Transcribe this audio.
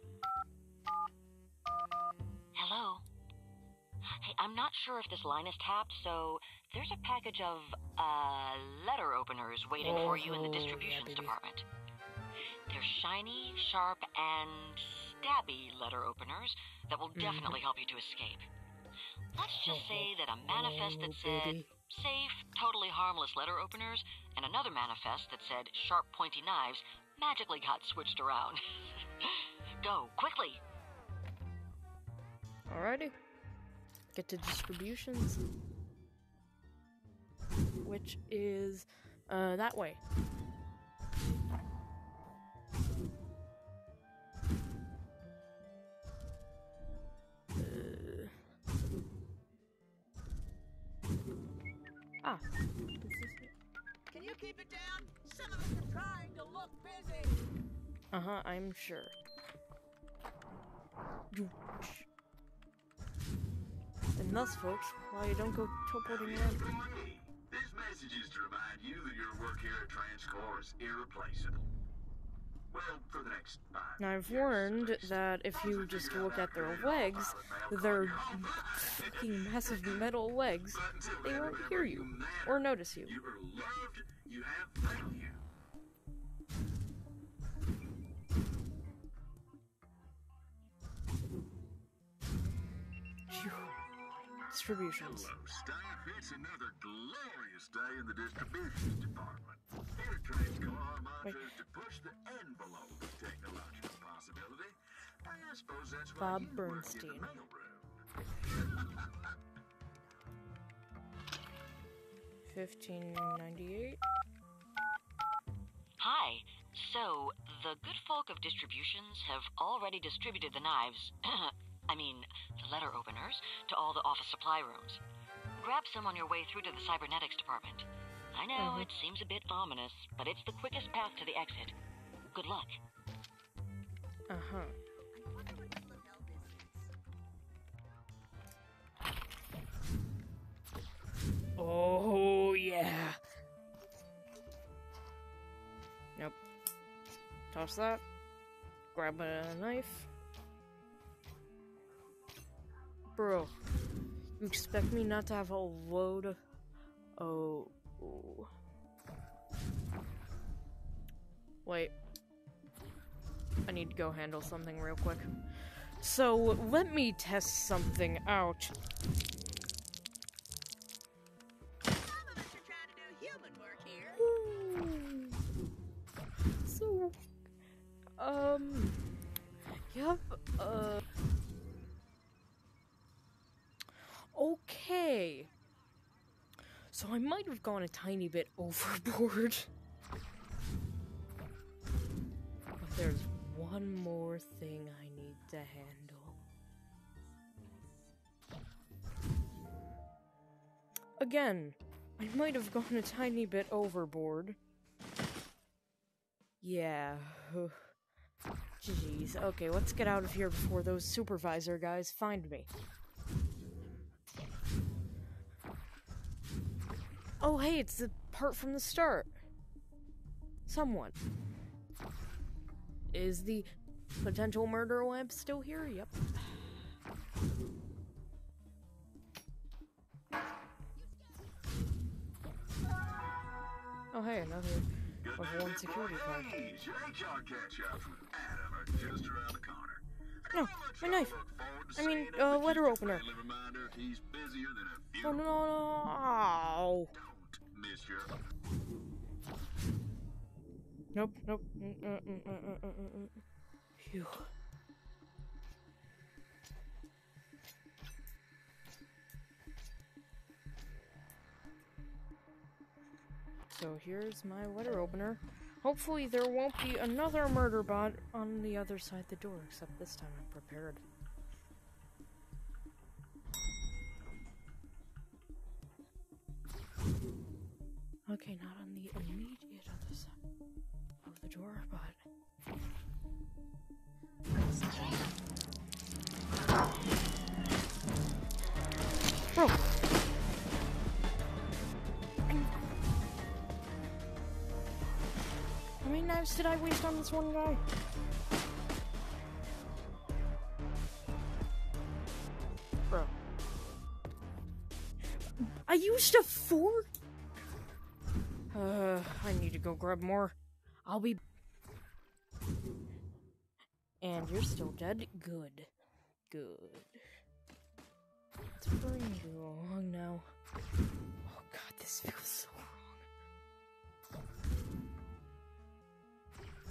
Hello? Hey, I'm not sure if this line is tapped, so there's a package of, uh, letter openers waiting for you in the Oh, yeah, distributions department. They're shiny, sharp, and stabby letter openers that will Mm-hmm. definitely help you to escape. Let's just say that a manifest that Oh, said safe, totally harmless letter openers and another manifest that said sharp, pointy knives magically got switched around. Go, quickly! Alrighty. Get to distributions. Which is uh that way. Uh, Ah. This is it. Can you keep it down? Some of us are trying to look busy. Uh-huh, I'm sure. And thus, folks, while you don't go teleporting around. Message is to remind you that your work here at Transcorp is irreplaceable. Well, for the next five Now, I've years, learned at that if you just look at their legs, their fucking massive metal legs, they won't hear you or notice you. You are loved. You have value. Distributions. Hello, staff. It's another glorious day in the distributions department. Here at Transcorp, our mantra to push the envelope of technological possibility. I suppose that's why Bob you work in Bernstein. the mailroom. 1598. Hi. So, the good folk of distributions have already distributed the knives, I mean, the letter openers, to all the office supply rooms. Grab some on your way through to the cybernetics department. I know Mhm. it seems a bit ominous, but it's the quickest path to the exit. Good luck. Uh huh. Oh, yeah. Nope. Toss that. Grab a knife. Bro, you expect me not to have a load of. Oh. Wait. I need to go handle something real quick. So, let me test something out. So, um, yep, uh, okay. So I might have gone a tiny bit overboard. But there's one more thing I need to handle. Again, I might have gone a tiny bit overboard. Yeah. Jeez. Okay, let's get out of here before those supervisor guys find me. Oh, hey, it's the part from the start. Someone. Is the potential murder lamp still here? Yep. Oh, hey, another level one security card. employees. Your HR catch-ups with Adam are just around the corner. No, my knife. I mean, uh, letter opener. Friendly reminder, he's busier Oh, no, no, no. Ow. Don't miss your Nope, nope. Mm, mm, mm, mm, mm, mm, mm, mm. Phew. So here's my letter opener. Hopefully there won't be another murder bot on the other side of the door, except this time I'm prepared. Okay, not on the immediate other side of the door, but. Bro! How many knives did I waste on this one guy? Bro. I used a fork? Uh, I need to go grab more. I'll be. And you're still dead? Good. Good. It's burning you along now. Oh god, this feels so wrong.